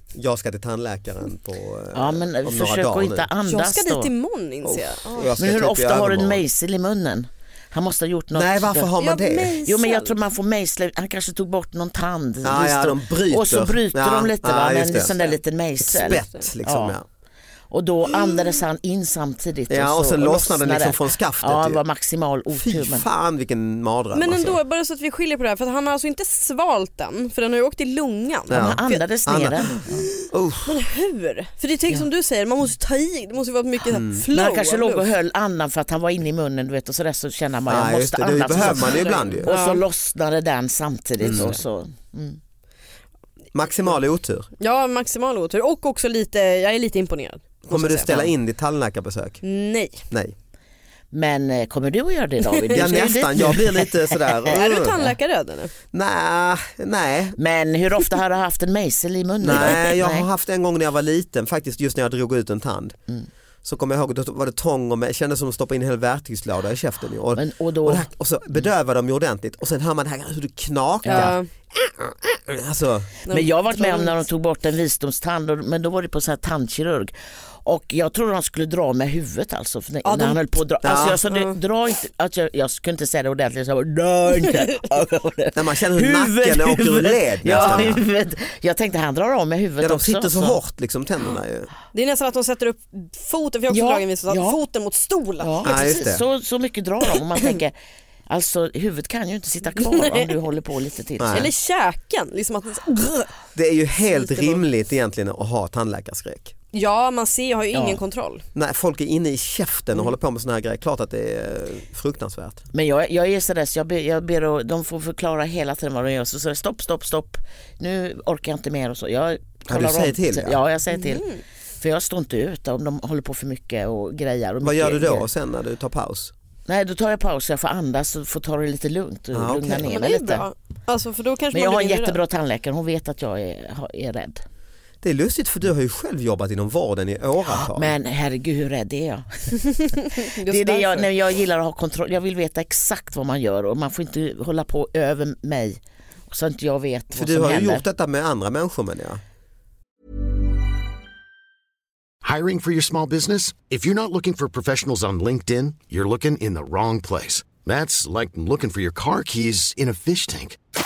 Jag ska till tandläkaren på eh, Ja, men om några försök dagar att inte nu. andas Jag ska då. dit imorgon inser jag. Och jag ska Men hur typ i ofta har du en övermorgon. mejsel i munnen? Han måste ha gjort något. Nej varför har man Ja, det? mejsel. Jo men jag tror man får mejsla, han kanske tog bort någon tand. Ja, Visst, ja, de bryter. Och så bryter Ja, de lite ja, va, med just en det. sån där liten mejsel. Spett liksom ja. Ja. Och då andades han in samtidigt. Ja, och så så lossnade den liksom från skaftet Ja, ju. det var maximal otur. Fy Men... fan vilken mardröm Men alltså. ändå, bara så att vi skiljer på det här, för att han har alltså inte svalt den, för den har ju åkt i lungan. Ja. Han andades ner Anna- den. Usch. Hur? För det är tänk som du säger, man måste ta i, det måste ju vara ett mycket mm. flow Men han kanske av låg och luft. höll andan för att han var inne i munnen du vet, och sådär så känner man Ja, jag just måste det, det andas. behöver och, man så, ju ibland ju. Mm. och så lossnade den samtidigt. Och så. Maximal otur. Ja, maximal otur och också lite, jag är lite imponerad. Kommer du jag säga. ställa in ditt tandläkarbesök? Mm. Nej. Nej. Men eh, kommer du att göra det David? Du Ja ska ju dit nästan, nu. jag blir lite sådär. Är du "Ugh." tandläkarrädd eller? Nej, nej. Men hur ofta har du haft en mejsel i munnen? Nej, jag har haft en gång när jag var liten faktiskt just när jag drog ut en tand. Mm. Så kommer jag ihåg, då var det tång och med, kändes som att stoppa in en hel verktygslåda i käften. ju. Och, Men, och då, och, det här, och så bedövade de ju ordentligt och sen hör man det här hur det knakar. Ja. Alltså, men jag har varit med om när de tog bort en visdomstand, och, men då var det på så här tandkirurg. Och jag trodde de skulle dra med huvudet alltså, för när, Ja, de- när han höll på att dra. Alltså, Ja. Mm. jag, sa, "Du, dra inte, alltså, jag, jag kunde inte säga det ordentligt, så jag bara, dra inte. när man känner hur nacken åker ur led Ja, nästan. huvudet. Jag tänkte han drar av med huvudet Ja, de också. alltså. sitter så hårt liksom tänderna ju. Det är nästan att de sätter upp foten, för jag har också Ja, dragit en visdomstand, ja. foten mot stolen. Ja, Ja, just det. precis. Så, så mycket drar de och man tänker, alltså huvudet kan ju inte sitta kvar om du håller på lite till. Nej. Eller käken, liksom att Det är ju helt Sliter loss. rimligt egentligen att ha tandläkarskräck. Ja man ser, jag har ju ingen Ja. kontroll. När folk är inne i käften Mm. och håller på med såna här grejer, klart att det är eh, fruktansvärt. Men jag, jag är sådär så jag ber, jag ber och, de får förklara hela tiden vad de gör. Så säger jag, stopp, stopp, stopp. Nu orkar jag inte mer och så. Jag kollar du säger om. till, ja. ja. jag säger till. Mm. För jag står inte ut om de håller på för mycket och grejer. Och Vad gör du mycket då grejer. sen när du tar paus? Nej, då tar jag paus så jag får andas och får ta det lite lugnt och Ja, lugna Ah, okej. ner Men det mig är ju lite. bra. Alltså, för då kanske Men jag man har en blir mindre jättebra tandläkare, hon vet att jag är, har- är rädd. Det är lustigt för du har ju själv jobbat inom vården i åratal. Men herregud hur rädd är jag? rädd. Det är Just det jag, därför. nej, jag gillar att ha kontroll, jag vill veta exakt vad man gör och man får inte hålla på över mig så att inte jag vet för vad du som har ju händer. gjort detta med andra människor men jag. Hiring for your small business? If you're not looking for professionals on LinkedIn, you're looking in the wrong place. That's like looking for your car keys in a fish tank.